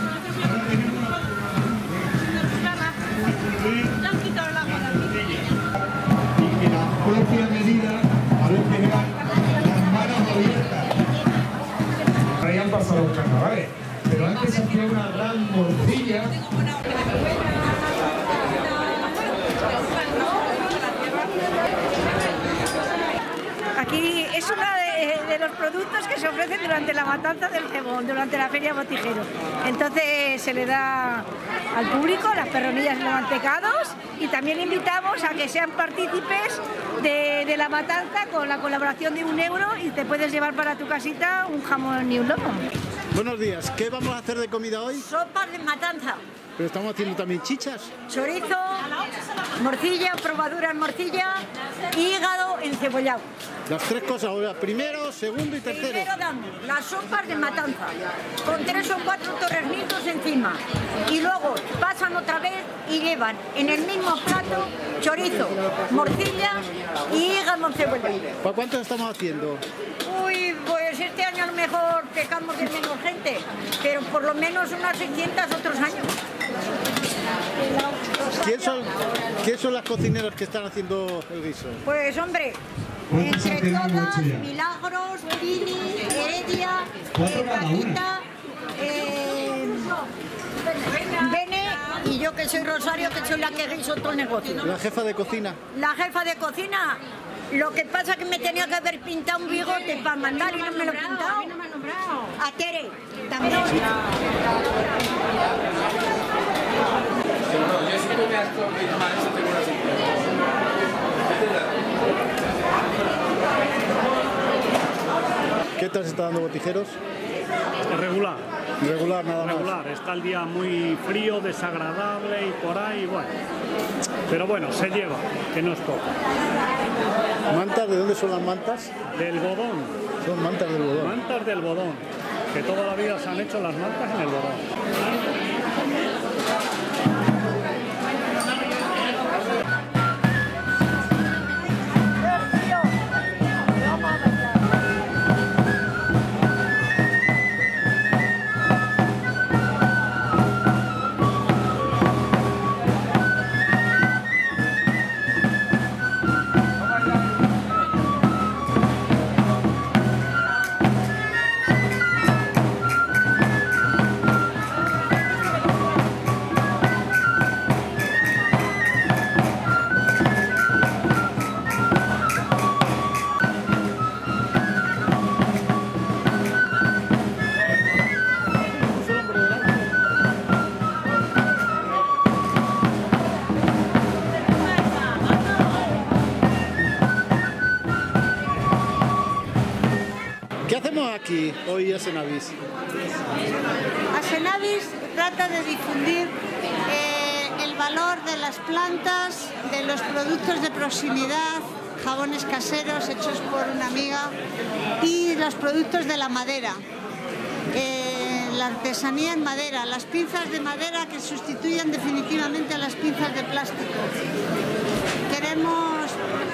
y que la propia medida a veces las manos abiertas. Pero antes una gran morcilla Aquí es de, de los productos que se ofrecen durante la matanza del cebón, durante la feria botijero. Entonces se le da al público las perronillas y los mantecados y también invitamos a que sean partícipes de, de la matanza con la colaboración de un euro y te puedes llevar para tu casita un jamón y un lomo. Buenos días, ¿qué vamos a hacer de comida hoy? Sopas de matanza, Pero estamos haciendo también chichas. chorizo, morcilla, probadura en morcilla y hígado encebollado. Las tres cosas, ahora, primero, segundo y tercero. Primero damos las sopas de matanza, con tres o cuatro torreznitos encima. Y luego pasan otra vez y llevan en el mismo plato chorizo, morcilla y hígado encebollado. ¿Para cuántos estamos haciendo? Uy, pues este año a lo mejor pecamos de menos gente, pero por lo menos unas 600 otros años. ¿Quién son, ¿Quién son las cocineras que están haciendo el guiso? Pues hombre, ¿Cuántas han entre todas? Milagros, Pini, Heredia, eh. Paquita, eh, Bene y yo que soy Rosario, que soy la que guiso todo el negocio. La jefa de cocina. La jefa de cocina, lo que pasa que me tenía que haber pintado un bigote para mandar y no me lo he pintado. A Tere, también. ¿Qué tal se está dando botijeros? Regular, Regular, nada más. regular. Está el día muy frío, desagradable y por ahí, bueno. Pero bueno, se lleva, que no es poco. ¿Mantas? ¿De dónde son las mantas? Del bodón, Son mantas del bodón. mantas del bodón, que toda la vida se han hecho las mantas en el bodón. En Senavis? Asenavis trata de difundir eh, el valor de las plantas, de los productos de proximidad, jabones caseros hechos por una amiga y los productos de la madera. Eh, la artesanía en madera, las pinzas de madera que sustituyen definitivamente a las pinzas de plástico.